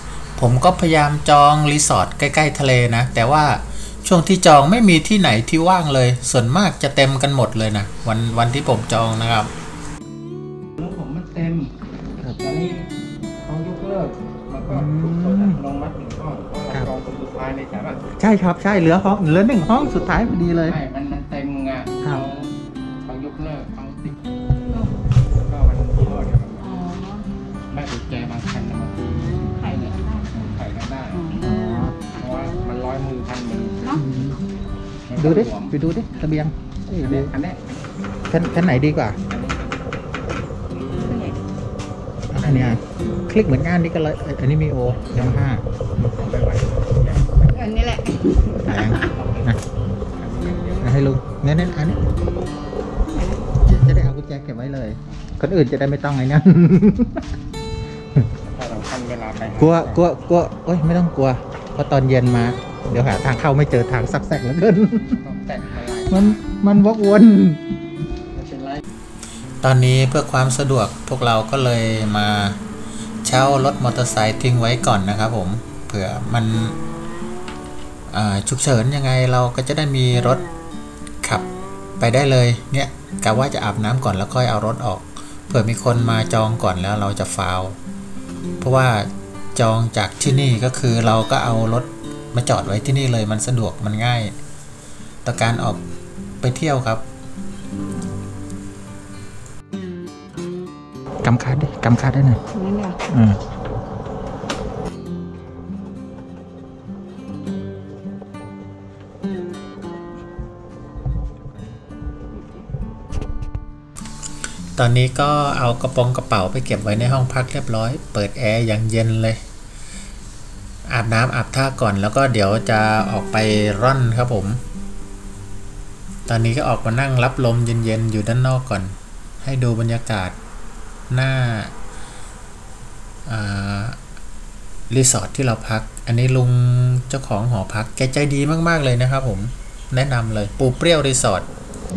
ผมก็พยายามจองรีสอร์ทใกล้ๆทะเลนะ แต่ว่าช่วงที่จองไม่มีที่ไหนที่ว่างเลย ส่วนมากจะเต็มกันหมดเลยนะ วันวันที่ผมจองนะครับ ในแต่ละใช่ครับใช่เหลือห้องเหลือหนึ่งห้องสุดท้ายพอดีเลย ใช่มันมันเต็มไงครัเขาบ เขายกเลิกเขาติดก็มันยี่ห้อเดียวกันไม่ถูกใจบางคันนะบางทีไข่เนี่ยได้ใส่กันได้อ๋อเพราะว่ามันร้อยมือพันมือเนาะมันดูก็ดิหลวมไปดูดิทะเบียนเอ้ยอันดูนี้อันนี้แค่แค่ไหนดีกว่าอันเนี้ยคลิกเหมือนกันนี่ก็เลยเอ้ยอันนี้มีโอยังห้าอันนี้แหละ แรงนะเอาให้ลุงเนี่ยเนี่ยอันนี้จะจะได้เอากุญแจเก็บไว้เลย คนอื่นจะได้ไม่ต้องไอ้นั่นถ้าสำคัญเวลาไปหากลัวกลัวกลัวโอ้ยไม่ต้องกลัวเพราะตอนเย็นมา เดี๋ยวหาทางเข้าไม่เจอทางซักแซกแล้วเกินต้องแตะอะไรมันมันวกวนไม่เป็นไรตอนนี้เพื่อความสะดวกพวกเราก็เลยมาเช่ารถมอเตอร์ไซค์ทิ้งไว้ก่อนนะครับผมเผื่อมันอ่า ฉุกเฉินยังไงเราก็จะได้มีรถขับไปได้เลยเนี่ยกะว่าจะอาบน้ำก่อนแล้วค่อยเอารถออกเผื่อมีคนมาจองก่อนแล้วเราจะฟาวเพราะว่าจองจากที่นี่ก็คือเราก็เอารถมาจอดไว้ที่นี่เลยมันสะดวกมันง่าย ต่อการออกไปเที่ยวครับกำคัดดิกำคัดได้หน่อยนั่นแหละ ตอนนี้ก็เอากระโปรงกระเป๋าไปเก็บไว้ในห้องพักเรียบร้อย เปิดแอร์อย่างเย็นเลย อาบน้ำอาบท่าก่อนแล้วก็เดี๋ยวจะออกไปร่อนครับผม ตอนนี้ก็ออกมานั่งรับลมเย็นๆอยู่ด้านนอกก่อน ให้ดูบรรยากาศหน้าารีสอร์ทที่เราพัก อันนี้ลุงเจ้าของหอพักแกใจดีมากๆเลยนะครับผม แนะนำเลยปูเปรี้ยวรีสอร์ท